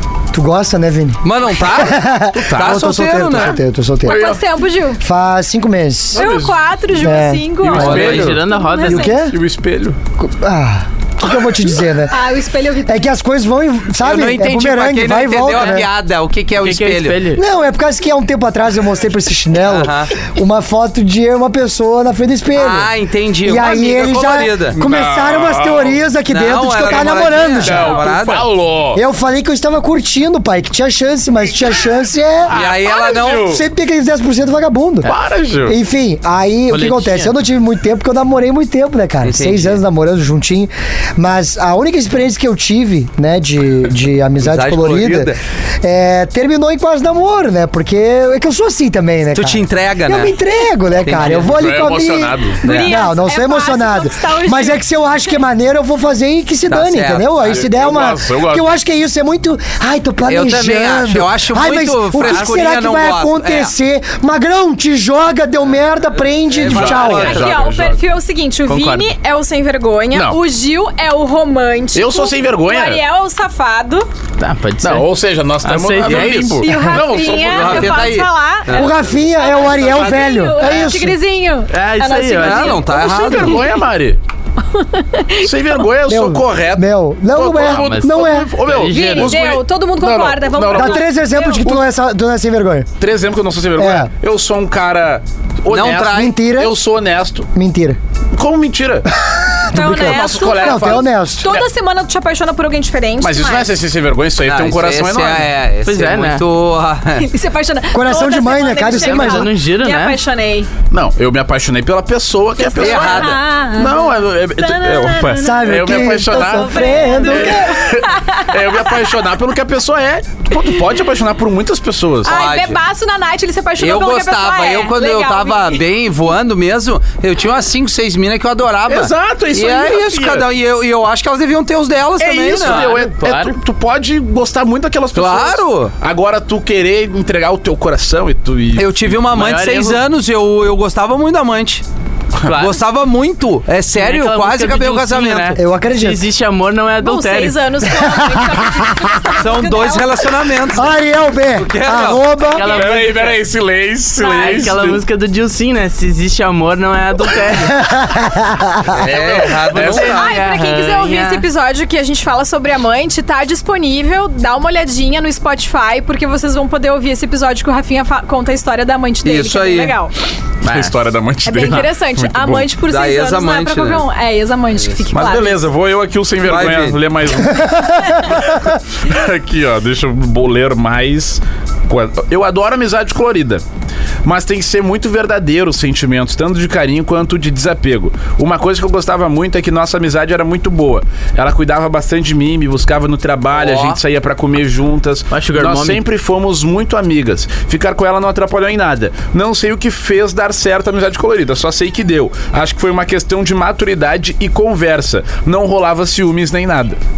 Tu gosta, né, Vini? Mas não tá? Tu tá eu tô solteiro, tô né? solteiro, tô solteiro. Quanto tempo, Gil? Faz cinco meses. Eu quatro, Gil É. cinco. E o ó. espelho? Olha, girando a roda. E o quê? E o espelho? Ah, o que, que eu vou te dizer, né? Ah, o espelho eu vi. É que as coisas vão e. Eu Sabe? não é entendi, pra bumerangue, quem não vai e entendeu volta. a né? piada, o que, que é o O que, que é o espelho? espelho? Não, é por causa que há um tempo atrás eu mostrei pra esse chinelo Aham. uma foto de uma pessoa na frente do espelho. Ah, entendi. e Uma aí amiga eles já colorida. começaram umas teorias aqui Não, é dentro de que eu era tava namoradinha. namorando já. é Não, tu parada. falou! Eu falei que eu estava curtindo, pai, que tinha chance, mas tinha chance é. E É. aí ela Para, não... Gil. Sempre tem aqueles 10% vagabundo. É. Para, Gil! Enfim, aí o que Boletinha. acontece? Eu não tive muito tempo, porque eu namorei muito tempo, né, cara? Entendi. Seis anos namorando juntinho. Mas a única experiência que eu tive, né, de, de amizade, Amizade colorida, colorida. é, terminou em quase namoro, né? Porque é que eu sou assim também, né, Tu te entrega, eu né? Eu me entrego, né, cara? Eu vou ali Tu é com a minha... emocionado. Gurias, Não, não sou é fácil emocionado. conquistar o Mas Gil. é que se eu acho que é maneiro, eu vou fazer e que se Tá dane, certo. entendeu? Aí se der eu uma... gosto, eu Porque eu gosto. acho que é isso, é muito... Ai, tô também planejando. acho, eu acho Ai, mas muito o que será frescurinha, que não vai gosto. É. acontecer? Magrão, te joga, deu merda, prende, É, vai, tchau. vai, Aqui, Joga, ó, o joga. perfil é o seguinte: o Concordo. Vini é o sem vergonha, Não. o Gil é o romântico. Eu sou sem vergonha. O Ariel é o safado. Tá, pode ser. é. Não, ou seja, nós estamos Aceitei no isso. limbo. E Não, o sou- Rafinha, o Rafinha eu tá posso aí. falar. O Rafinha é o Ariel velho. É o isso. tigrezinho. É isso o nosso aí, ó. Ah, tigrezinho. não tá é sem errado. vergonha, Mari. sem vergonha, eu sou correto. Meu, não Pô, todo é, mundo- não é. Ô, meu, Gente, os guri- deu, todo mundo Não, não, concorda, vamos não, não, lá. Dá três exemplos de que tu não é, sa- tu não é sem vergonha. Três exemplos que eu não sou sem vergonha. Eu sou um cara honesto. trai. Mentira. Eu sou honesto. Mentira. Como mentira? Tu é honesto. Nossos colegas Não, tu é falam. honesto. Toda semana tu te apaixona por alguém diferente. Mas isso não é mas- ser sem vergonha, isso aí tem um esse- coração Ah, esse enorme. É, esse Pois é, é, né? muito. Ele se apaixona. Coração Toda de mãe, semana né, cara? ele Isso chega aí, e mas fala, não gira, Me né?" apaixonei. Não, eu me apaixonei pela pessoa que é a pessoa errada. Não, é. é, é, é opa. Sabe eu o que me apaixonar. tô sofrendo? É eu me apaixonar pelo que a pessoa é. Pô, tu pode te apaixonar por muitas pessoas. Ai, Pode. bebaço na night, ele se apaixonou Eu pelo que a gostava. pessoa é. Eu, quando eu Legal, tava Vini. bem voando mesmo, eu tinha umas 5, 6 minas que eu adorava. Exato, é isso E aí, é isso, Rafinha. cada um. E eu, e eu acho que elas deviam ter os delas É também, isso, né? meu. É, é Claro. tu, tu pode gostar muito daquelas pessoas. Claro. Agora, tu querer entregar o teu coração e tu. E... Eu tive uma amante de Maior 6 erro. anos, eu, eu gostava muito da amante. Claro. Gostava muito. É sério, eu Aquela quase música do acabei o Dilcinho, casamento. né? Eu acredito. Se existe amor, não é Bom, adultério. seis anos. com a mãe, tá pedindo São dois dela. relacionamentos. Ariel B. que é, Arroba. Aquela Peraí, é música- peraí, silêncio, Ah, silêncio. aquela música do Dilcim, né? Se existe amor, não é adultério. É, errado não Essa- tá. Ai, pra quem quiser ouvir Arranha. esse episódio que a gente fala sobre amante, tá disponível. Dá uma olhadinha no Spotify, porque vocês vão poder ouvir esse episódio que o Rafinha fa- conta a história da amante dele. Isso que é bem aí. legal. A história da amante É bem dele. interessante. Muito bom. amante por Da seis anos não é pra ex-amante, qualquer né? um. É, ex-amante, que fique Mas claro. beleza, vou eu aqui o sem Vai, vergonha Vini. ler mais um. aqui, ó, deixa eu vou ler mais. Eu adoro amizade colorida. Mas tem que ser muito verdadeiro os sentimentos, tanto de carinho quanto de desapego. Uma coisa que eu gostava muito é que nossa amizade era muito boa. Ela cuidava bastante de mim, me buscava no trabalho, Ó. a gente saía pra comer juntas. Vai, Sugar Nós Mommy. sempre fomos muito amigas. Ficar com ela não atrapalhou em nada. Não sei o que fez dar certo a amizade colorida, só sei que deu. Acho que foi uma questão de maturidade e conversa. Não rolava ciúmes nem nada.